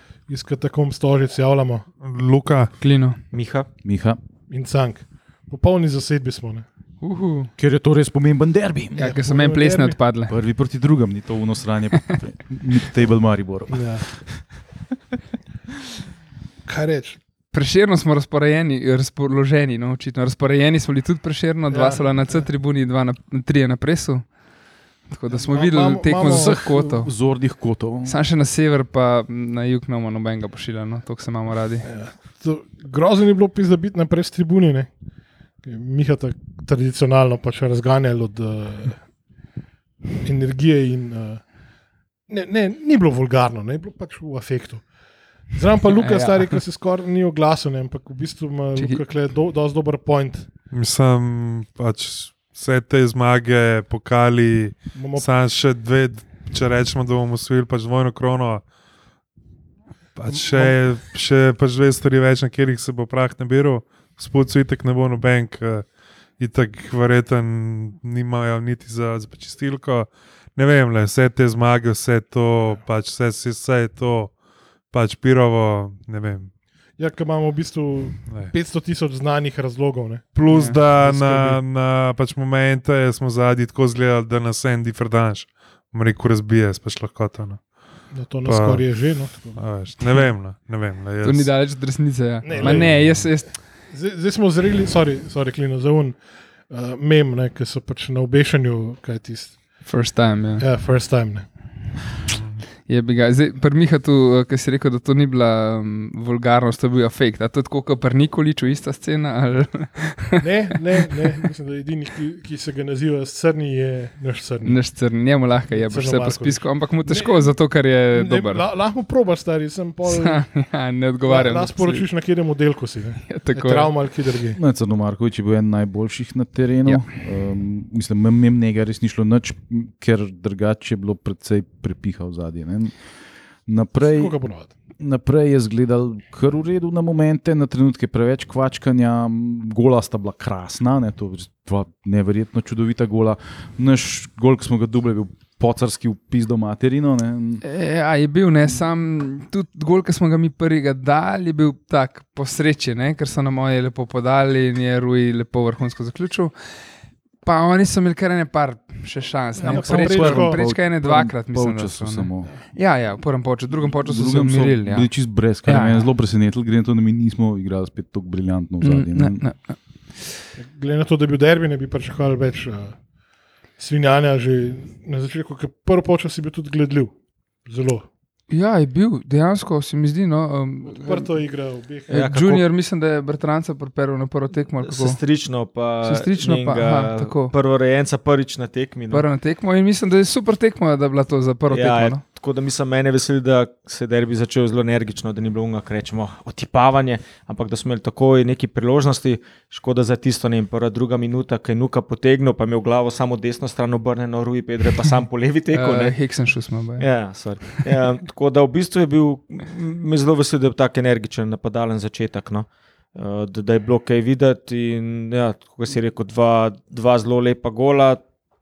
iz katakom stožic javljamo Luka, Klino. Miha, Miha. in cank. Popolni zasedbi smo. Ne? Uhu. Ker je to res pomemben derbi. Ja, ker so meni plesne odpadle. Prvi proti drugem, ni to unosranje, table Maribor. Ja. Kaj reči? Preširno smo razporejeni, razpoloženi, no, očitno. Razporejeni smo bili tudi preširno, dva Ja. ja, so bila na C tribuni, dva na, trije na presu. Tako da smo Ma- videli imamo- tekmo imamo- z vseh kotov. Zornih kotov. Sam še na sever, pa na jug imamo nobenega pošilja, no, to se imamo radi. To- Grozen je bilo pis, da biti naprej s tribune. Ne? Miha ta tradicionalno pač razganjal od uh, energije in uh, ne, ne, ni bilo vulgarno, ne je bilo pač v afektu. Zdaj pa Luka, ja. Ja. stari, ki se skoraj ni oglasil, ne, ampak v bistvu ima Čekaj. Luka kle do, dosti dober point. mislim, pač vse te zmage, pokali, Bomo samo še dve, če rečemo, da bomo osvojili pač dvojno krono. Pač še, še pač dve stvari več, na katerih se bo prah nabiral, spucu itek ne bo noben, ker itek verjeten nimajo niti za, za čistilko. Ne vem, le, vse te zmage, vse to, pač vse, vse, vse je to, pač pirovo, ne vem. Ja, ker imamo v bistvu Ne. 500 tisoč znanih razlogov. Ne? Plus, Ja, da to na, skrbi. na pač momente smo zadnji tako zgledali, da nas Andy Ferdanš, mreko razbije, s pač lahkoto. No. No, to nas Pa- skoraj je že. No, tako da. A veš, Ne vem, no. ne vem. No. To ni Jaz, daleč od resnice. Ja. Ne, Ne, Ma, lej. ne, jaz, jaz, Zdaj zdaj smo zreli, sorry, sorry klino, za un uh, mem, ne, ki so pač na obešanju, kaj tisti. first time. Ja. Ja, first time. Ne. Je bi ga. Zdaj, pri Miha tu, ki si rekel, da to ni bila um, vulgarnost, to je bil afekt. A to je tako kot pri Nikoliču, ista scena. Ali... Ne, ne, ne, mislim, da je edini, ki, ki se ga naziva srni, je naš srni. Neš crn, njemu lahko je, boš vse po Crnomarkovič. spisku, ampak mu težko, Ne. ne, zato ker je ne, e, dober. la, lahko probaš, stari, sem pol. ja, ne odgovarjam. Nas poročiš, na katerem oddelku si. Ne? Ja, Je tako je. Travma ali kje drugje. Na Crno Markovič je bil eden najboljših na terenu. Ja. Ja. Um, mislim, mem njega res ni šlo nič, m, ker drugače je bilo precej prepihal zadnje. Naprej, Koga ponovadi? naprej je izgledal kar v redu na momente, na trenutke preveč kvačkanja, m, gola sta bila krasna, ne, to res dva neverjetno čudovita gola. Naš gol, ki smo ga dubli, je bil pocarski upis do materino. Ne. Ja, je bil ne sam, tudi gol, ki smo ga mi prvega dali, je bil tak posrečen, ne, ker so nam oni lepo podali in je Rui lepo vrhunsko zaključil. Pa oni so imeli kar ene par še šans, ne, Ja, ampak samo prečka, prečko- prečka ene dvakrat, mislim, da so. Polčasu ne. samo. Ja, ja, v prvem poču, v drugem poču so se Drugem so umirili. Ja. Bili čist brez, kar Ja, ja. me ja. je zelo presenetilo, glede na to, da mi nismo igrali spet tako briljantno v Mm, zadnji. ne, ne, ne. Glede na to, da je bil derbi, ne bi pričakoval več uh, svinjanja že na začetku, ker prvo počas si bil tudi gledljiv. Zelo. Ja, je bil, dejansko se mi zdi. No, um, Odprto igra obeh. eh, Ja, kako- junior, mislim, da je Bratranca pripeljal na prvo tekmo. ali kako? sestrično, pa Sestrično pa, njenega aha, tako. prvorojenca prvič na tekmi. No. Prvo na tekmo in mislim, da je super tekmo, da je bila to za prvo Ja, tekmo. je, No? tako da mislim, mene veseli, da se je derbi začel zelo energično, da ni bilo unak, rečemo, otipavanje, ampak da smo imeli takoj neki priložnosti. Škoda za tisto, ne vem, prva, druga minuta, ki je nuka potegnil, pa je imel glavo samo desno stran obrnjeno, Rui Pedro je pa sam po levi tekel. Eh, ne. Heksenšu smo bili. Ja, sorry. ja, tako da v bistvu je bil, me zelo vesel, da je bil tako energičen, napadalen začetek. No. Eh, Da, da je bilo kaj videti. In, ja, kot si rekel, dva, dva zelo lepa gola,